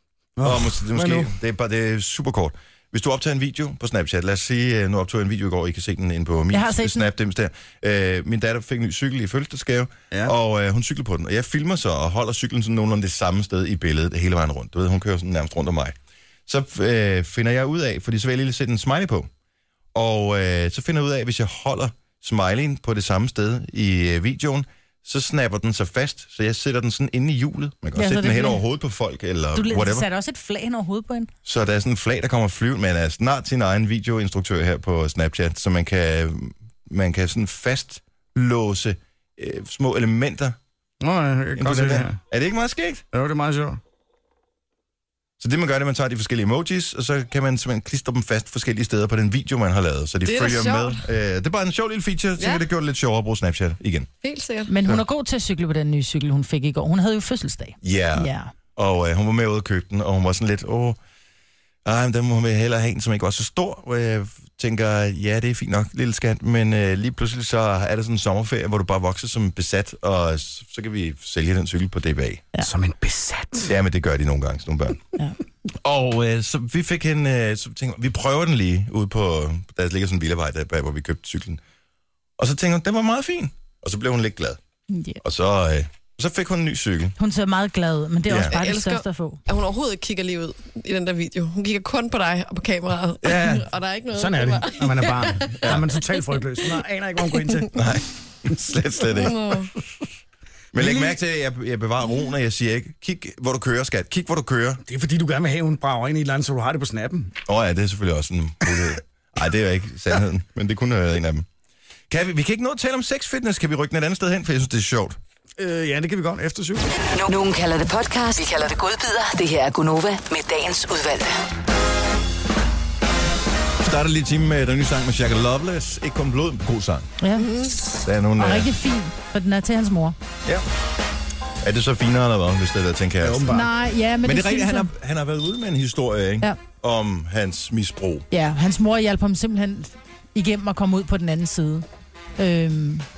Åh, og mås- det er hvad måske, nu? det er, bare, det er super kort. Hvis du optager en video på Snapchat, lad os sige, øh, nu optog jeg en video i går, I kan se den inde på min Jeg har set den. Snapdims der. Øh, min datter fik en ny cykel i fødselsdagsgave, ja. Ja. og øh, hun cykler på den. Og jeg filmer så og holder cyklen sådan nogenlunde det samme sted i billedet hele vejen rundt. Du ved, hun kører sådan nærmest rundt om mig. Så øh, finder jeg ud af, fordi så vil jeg lige sætte en smiley på. Og øh, så finder jeg ud af, at hvis jeg holder smileyen på det samme sted i øh, videoen, så snapper den sig fast, så jeg sætter den sådan inde i hjulet. Man kan Ja, ja, så sætte den det hen bliver- over hovedet på folk, eller Du whatever. satte også et flag hen over hovedet på hende. Så der er sådan en flag, der kommer flyvende, men er snart sin egen videoinstruktør her på Snapchat, så man kan, man kan sådan fastlåse øh, små elementer. Nå, jeg kan inde på godt se den det der. her. Er det ikke meget skægt? Jo, det er meget sjovt. Så det man gør, det er, at man tager de forskellige emojis, og så kan man simpelthen klistre dem fast forskellige steder på den video, man har lavet, så de Det er da følger med. sjovt. Øh, det er bare en sjov lille feature, så Ja. ja. det gjorde det lidt sjovere at bruge Snapchat igen. Helt sikkert. Men hun er god til at cykle på den nye cykel, hun fik i går. Hun havde jo fødselsdag. Ja. Yeah. Ja. Og øh, hun var med ud og købe den, og hun var sådan lidt, åh, ej, men den må vi hellere have en, som ikke var så stor. Hvor jeg tænker, ja, det er fint nok, lille skat, men øh, lige pludselig så er der sådan en sommerferie, hvor du bare vokser som besat, og så, så kan vi sælge den cykel på DBA. Ja. Som en besat. Ja, men det gør de nogle gange, sådan nogle børn. ja. Og øh, så vi fik en, øh, så tænkte, jeg, vi prøver den lige ude på, der ligger sådan en villavej der bag, hvor vi købte cyklen. Og så tænkte hun, den var meget fin. Og så blev hun lidt glad. Ja. Og så, øh, så fik hun en ny cykel. Hun ser meget glad ud, men det er Ja. ja. også bare Jeg det elsker- største at få. At hun overhovedet ikke kigger lige ud i den der video. Hun kigger kun på dig og på kameraet. Ja. og der er ikke noget. Sådan er det, kamera. når man er barn. ja. Der er man totalt frygtløs. Man aner ikke, hvor man går ind til. Nej, slet, slet ikke. Nå. Men læg mærke til, at jeg, jeg bevarer roen, og jeg siger ikke, kig hvor du kører, skat. Kig hvor du kører. Det er fordi, du gerne vil have, at hun brager ind i et eller andet, så du har det på snappen. Åh oh, ja, det er selvfølgelig også en mulighed. Nej, det er jo ikke sandheden, men det kunne have været en af dem. Kan vi, vi kan ikke nå at tale om sexfitness. Kan vi rykke den et andet sted hen, for jeg synes, det er sjovt. Øh, ja, det kan vi godt efter syv. No- Nogen kalder det podcast, vi kalder det godbider. Det her er Gunova med dagens udvalgte. Vi starter lige timen med den nye sang med Shaka Loveless. Ikke kun blod, men god sang. Ja. Der er nogle, Og øh, Mm. rigtig fin, for den er til hans mor. ja. Er det så finere, eller hvad, hvis det er der, tænker jeg. Ja, Men, åbenbart. Nej, ja, men, men det det er rigtigt, synes han jeg. har, han har været ude med en historie, ikke? Ja. Om hans misbrug. Ja, hans mor hjalp ham simpelthen igennem at komme ud på den anden side. Øhm,